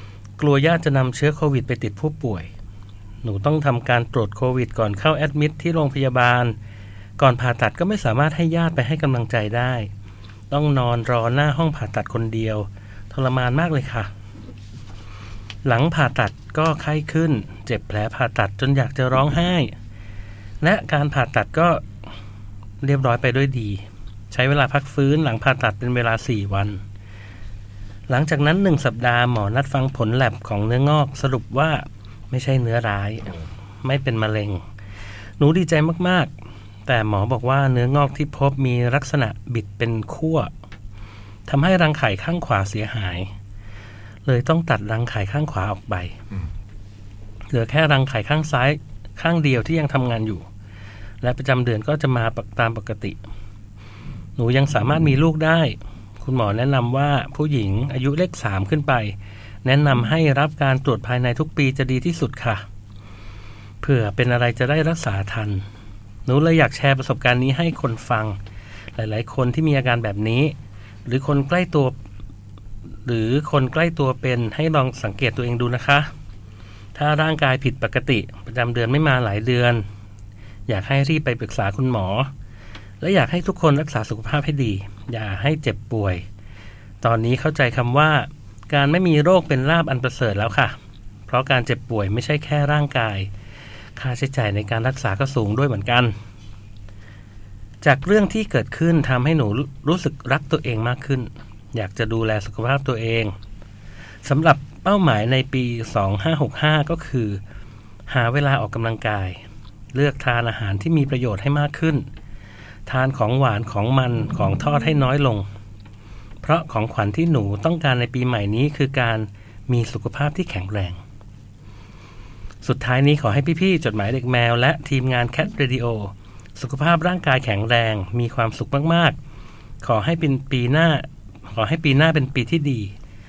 กลัวญาติจะนำเชื้อโควิดไปติดผู้ป่วย หนูต้องทำการตรวจโควิดก่อนเข้าแอดมิดที่โรงพยาบาล ก่อนผ่าตัดก็ไม่สามารถให้ญาติไปให้กำลังใจได้ ต้องนอนรอหน้าห้องผ่าตัดคนเดียว ทรมานมากเลยค่ะ หลังผ่าตัดก็ไข้ขึ้น เจ็บแผลผ่าตัดจนอยากจะร้องไห้ และการผ่าตัดก็เรียบร้อยไปด้วยดี ใช้เวลาพักฟื้นหลังผ่าตัดเป็นเวลา 4 วัน หลังจากนั้นหนึ่งสัปดาห์หมอนัดฟังผลแลบของเนื้องอกสรุปว่าไม่ใช่เนื้อร้าย ไม่เป็นมะเร็ง หนูดีใจมากๆ แต่หมอบอกว่าเนื้องอกที่พบมีลักษณะบิดเป็นขั้วทำให้รังไข่ข้างขวาเสียหาย เลยต้องตัดรังไข่ข้างขวาออกไป อืม เหลือแค่รังไข่ข้างซ้ายข้างเดียวที่ยังทำงานอยู่ และประจำเดือนก็จะมาปกตามปกติ หนูยังสามารถมีลูกได้ คุณหมอแนะนำว่าผู้หญิงอายุเลขสามขึ้นไป แนะนำให้รับการตรวจภายในทุกปีจะดีที่สุดค่ะ เผื่อเป็นอะไรจะได้รักษาทัน หนูเลยอยากแชร์ประสบการณ์นี้ให้คนฟัง หลาย ๆ คนที่มีอาการแบบนี้ หรือคนใกล้ตัว หรือคนใกล้ตัวเป็นให้ลองสังเกตตัวเองดูนะคะ ถ้าร่างกายผิดปกติ ประจำเดือนไม่มาหลายเดือน อยากให้รีบไปปรึกษาคุณหมอ และอยากให้ทุกคนรักษาสุขภาพให้ดี อย่าให้เจ็บป่วย ตอนนี้เข้าใจคำว่า การไม่มีโรคเป็นลาบอันประเสริฐแล้วค่ะ เพราะการเจ็บป่วยไม่ใช่แค่ร่างกาย ค่าใช้จ่ายในการรักษาก็สูงด้วยเหมือนกัน จากเรื่องที่เกิดขึ้นทำให้หนูรู้สึกรักตัวเองมากขึ้น อยากจะดูแลสุขภาพตัวเองสำหรับเป้าหมายในปี 2565 ก็คือ หาเวลาออกกำลังกาย เลือกทานอาหารที่มีประโยชน์ให้มากขึ้น ทานของหวานของมันของทอดให้น้อยลง เพราะของขวัญที่หนูต้องการในปีใหม่นี้คือการมีสุขภาพที่แข็งแรง สุดท้ายนี้ขอให้พี่ๆ จดหมายเด็กแมว และทีมงาน Cat Radio สุขภาพร่างกายแข็งแรง มีความสุขมากๆ ขอให้เป็นปีหน้า ขอให้ปีหน้าเป็นปีที่ดี